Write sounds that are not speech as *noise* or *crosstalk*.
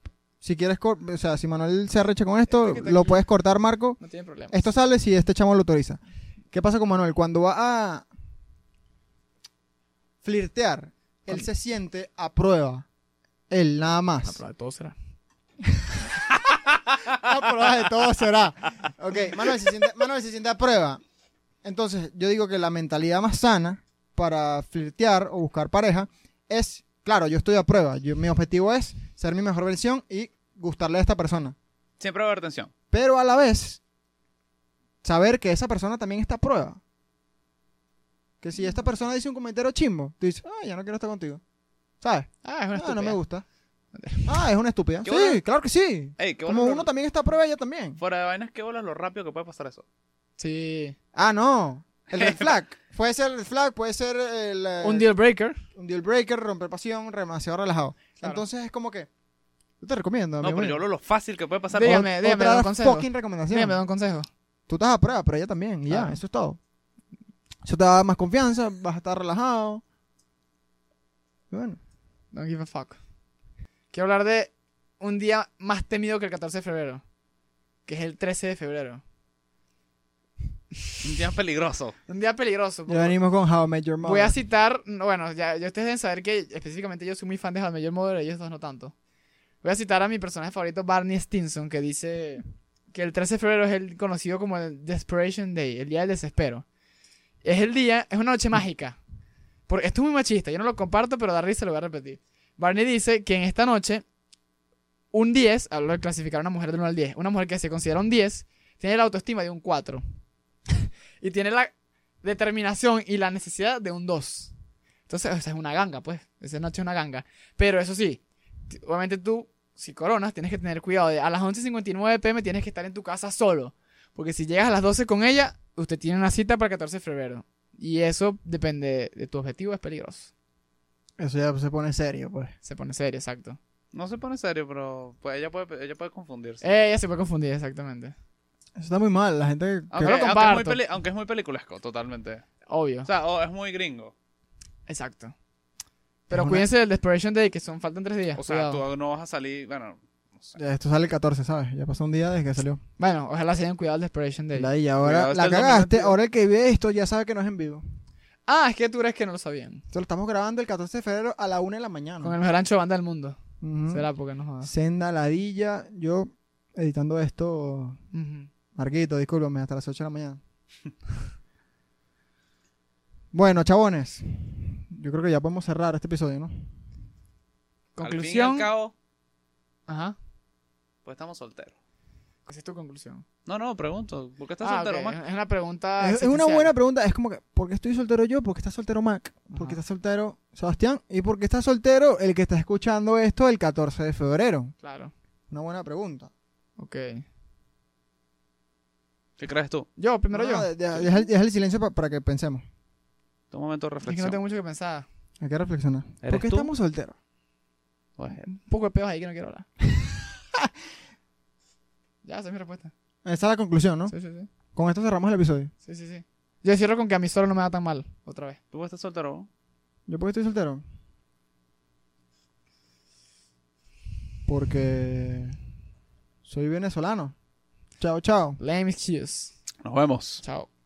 Si quieres, o sea, si Manuel se arrecha con esto, Este lo puedes cortar, Marco. No tiene problema. Esto sale si este chamo lo autoriza. ¿Qué pasa con Manuel? Cuando va a flirtear, él se siente a prueba. Él nada A más. prueba de todo será. *laughs* A prueba de todo será. Ok, Manuel se, siente, Manuel se siente a prueba. Entonces, yo digo que la mentalidad más sana para flirtear o buscar pareja es, claro, yo estoy a prueba. Yo- mi objetivo es ser mi mejor versión y gustarle a esta persona. Siempre haber tensión. Pero a la vez, saber que esa persona también está a prueba. Que si esta persona dice un comentario chimbo, tú dices, ah, ya no quiero estar contigo. ¿Sabes? Ah, es una Ah, no me gusta. Ah, es una estúpida. ¿Qué Sí, claro que sí. Ey, qué Como bolas uno lo- también está a prueba, ella también. Fuera de vainas, qué bolas lo rápido que puede pasar eso. Sí. Ah, no. El red *laughs* flag. Puede ser el red flag, puede ser el, eh, Un deal breaker. un deal breaker, romper pasión, demasiado relajado. Claro. Entonces es como que. Yo te recomiendo. No, amigo pero yo hablo lo fácil que puede pasar. Dígame, dígame, don consejo. fucking recomendación. Dígame, un consejo. Tú estás a prueba, pero ella también. Y ya, eso es todo. Eso te da más confianza, vas a estar relajado. Y bueno. Don't give a fuck. Quiero hablar de un día más temido que el 14 de febrero, que es el 13 de febrero. Un día peligroso. *laughs* Un día peligroso. Ya venimos con How I Met Your Mother. Voy a citar, no, bueno, ya, ya ustedes deben saber que específicamente yo soy muy fan de How I Met Your Mother, ellos dos no tanto. Voy a citar a mi personaje favorito, Barney Stinson, que dice que el 13 de febrero es el conocido como el Desperation Day, el día del desespero. Es el día, es una noche mágica. Porque esto es muy machista, yo no lo comparto, pero da risa, lo voy a repetir. Barney dice que en esta noche, un 10, hablo de clasificar a una mujer del 1 al 10, una mujer que se considera un 10, tiene la autoestima de un 4. *laughs* y tiene la determinación y la necesidad de un 2. Entonces, o sea, es una ganga, pues. Esa noche es una ganga. Pero eso sí, obviamente tú, si coronas, tienes que tener cuidado. A las 11.59 pm tienes que estar en tu casa solo. Porque si llegas a las 12 con ella, usted tiene una cita para el 14 de febrero. Y eso depende de tu objetivo, es peligroso. Eso ya se pone serio, pues. Se pone serio, exacto. No se pone serio, pero pues ella puede, ella puede confundirse. Ella se puede confundir, exactamente. Eso está muy mal. La gente... que- aunque, lo aunque es muy comparto. peli- aunque es muy peliculesco, totalmente. Obvio. O sea, o es muy gringo. Exacto. Pero una- cuídense del Desperation Day, que son faltan tres días. O sea, cuidado. tú no vas a salir, bueno, no sé. Ya, Esto sale el 14, ¿sabes? Ya pasó un día desde que salió. Bueno, ojalá se hayan cuidado del Desperation Day. La- y ahora Cuidado, la este es el cagaste. 2022. Ahora el que ve esto ya sabe que no es en vivo. Ah, es que tú eres que no lo sabían. Lo estamos grabando el 14 de febrero a la 1 de la mañana. Con el mejor ancho de banda del mundo. Será porque no jodas. Senda ladilla. Yo editando esto. Ujú. Marquito, discúlpame, hasta las 8 de la mañana. bueno, chabones. Yo creo que ya podemos cerrar este episodio, ¿no? Al fin y Conclusión. al cabo, Ajá. pues estamos solteros. Esa es tu conclusión. No, no, pregunto. ¿Por qué estás Ah, soltero. Mac? Es una pregunta. Es, es una buena pregunta. Es como que, ¿por qué estoy soltero yo? ¿Por qué está soltero Mac? ¿Por qué está soltero Sebastián? ¿Y por qué está soltero el que está escuchando esto el 14 de febrero? Claro. Una buena pregunta. Ok. ¿Qué crees tú? Yo, primero No, yo. de- de- Deja, el- deja el silencio pa- para que pensemos. Un momento de Es que no reflexión. tengo mucho que pensar. Hay que reflexionar. ¿Por ¿Eres qué tú? estamos solteros? Pues, Un poco de peos ahí que no quiero hablar. *laughs* ya, esa es mi respuesta. Esa es la conclusión, ¿no? Sí, sí, sí. Con esto cerramos el episodio. Sí, sí, sí. Yo cierro con que a mí solo no me da tan mal. Otra vez. ¿Tú estás soltero? ¿Yo por qué estoy soltero? Porque soy venezolano. Chao, chao. Lame excuse. Nos vemos. Chao.